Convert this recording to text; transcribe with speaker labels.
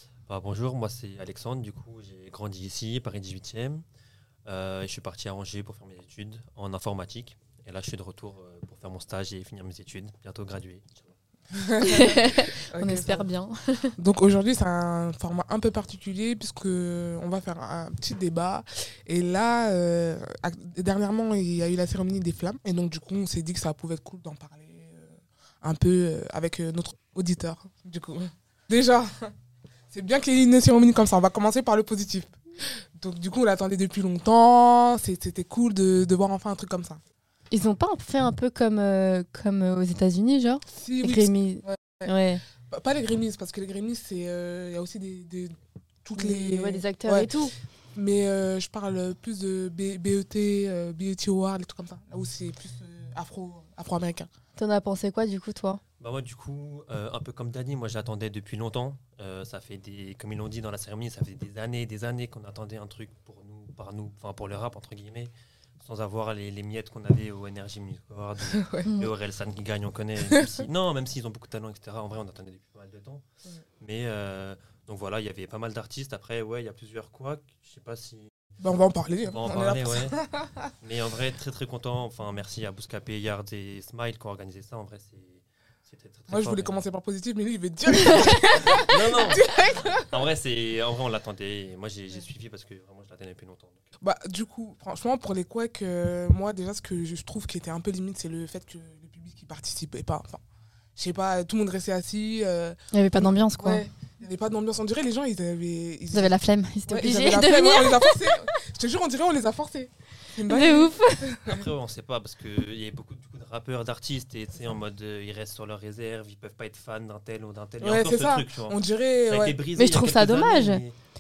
Speaker 1: Bah, bonjour, moi c'est Alexandre, du coup j'ai grandi ici, Paris 18e. Euh, et je suis parti à Angers pour faire mes études en informatique. Et là je suis de retour euh, pour faire mon stage et finir mes études, bientôt gradué.
Speaker 2: on espère bien.
Speaker 3: Donc aujourd'hui, c'est un format un peu particulier puisque on va faire un petit débat. Et là, euh, ac- dernièrement, il y a eu la cérémonie des flammes. Et donc, du coup, on s'est dit que ça pouvait être cool d'en parler euh, un peu euh, avec euh, notre auditeur. Du coup, déjà, c'est bien qu'il y ait une cérémonie comme ça. On va commencer par le positif. Donc, du coup, on l'attendait depuis longtemps. C'est- C'était cool de, de voir enfin un truc comme ça.
Speaker 2: Ils ont pas fait un peu comme, euh, comme euh, aux États-Unis, genre
Speaker 3: Si, oui,
Speaker 2: Grémy.
Speaker 3: ouais.
Speaker 2: Ouais.
Speaker 3: Pas- Pas les Grammys, parce que les Grammys, c'est. euh, Il y a aussi des. des- toutes les.
Speaker 2: Les, ouais, les acteurs
Speaker 3: ouais.
Speaker 2: et tout.
Speaker 3: Mais euh, je parle plus de B- BET, euh, BET Award, des trucs comme ça. Là où c'est plus euh, afro, afro-américain.
Speaker 2: T'en as pensé quoi du coup, toi
Speaker 1: Bah, moi du coup, euh, un peu comme Dani, moi j'attendais depuis longtemps. Euh, ça fait des, comme ils l'ont dit dans la cérémonie, ça fait des années et des années qu'on attendait un truc pour nous, par nous, enfin pour le rap entre guillemets, sans avoir les, les miettes qu'on avait au Energy Music Award,
Speaker 2: Mm.
Speaker 1: Le Aurel San qui gagne, on connaît. même si- non, même s'ils ont beaucoup de talent, etc. En vrai, on attendait depuis pas mal de temps.
Speaker 3: Ouais.
Speaker 1: Mais euh, donc voilà, il y avait pas mal d'artistes. Après, ouais, il y a plusieurs couacs. Je sais pas si
Speaker 3: Bah, on va en parler.
Speaker 1: on
Speaker 3: hein.
Speaker 1: va en
Speaker 3: On est là
Speaker 1: parler,
Speaker 3: pour ça.
Speaker 1: ouais. Mais en vrai, très très content. Enfin, merci à Bouscapé, Yard et Smile qui ont organisé ça. En vrai, c'est. c'était très, très
Speaker 3: Moi, je
Speaker 1: fort. hein.
Speaker 3: voulais commencer par positif, mais lui, il veut dire.
Speaker 1: Non, non. en, vrai, c'est... en vrai, on l'attendait. Et Moi, j'ai, j'ai suivi parce que vraiment, je l'attendais depuis longtemps. Donc,
Speaker 3: bah, du coup, franchement, pour les couacs, euh, moi, déjà, ce que je trouve qui était un peu limite, c'est le fait que le public, il participait pas. Enfin, je sais pas, tout le monde restait assis. euh,
Speaker 2: Il n'y avait pas d'ambiance quoi.
Speaker 3: ouais, Il n'y avait pas d'ambiance. On dirait les gens, ils avaient. Ils,
Speaker 2: Ils avaient la flemme, ils étaient
Speaker 3: ouais, ils
Speaker 2: obligés
Speaker 3: avaient la
Speaker 2: de
Speaker 3: flemme,
Speaker 2: venir.
Speaker 3: ouais, on les a forcés. je te jure, on dirait on les a forcés. C'est une dinguerie.
Speaker 2: De ouf
Speaker 1: Après, on sait pas parce qu'il y a beaucoup, beaucoup de rappeurs, d'artistes. Et tu sais, en mode, euh, ils restent sur leur réserve. Ils peuvent pas être fans d'un tel ou d'un tel. Il y a
Speaker 3: Ouais,
Speaker 1: encore
Speaker 3: c'est
Speaker 1: ce
Speaker 3: ça.
Speaker 1: truc, tu vois.
Speaker 3: On dirait.
Speaker 1: Ça a
Speaker 3: ouais.
Speaker 1: été brisé
Speaker 2: Mais je
Speaker 1: il y a
Speaker 2: trouve ça
Speaker 1: quelques
Speaker 2: dommage.
Speaker 1: années,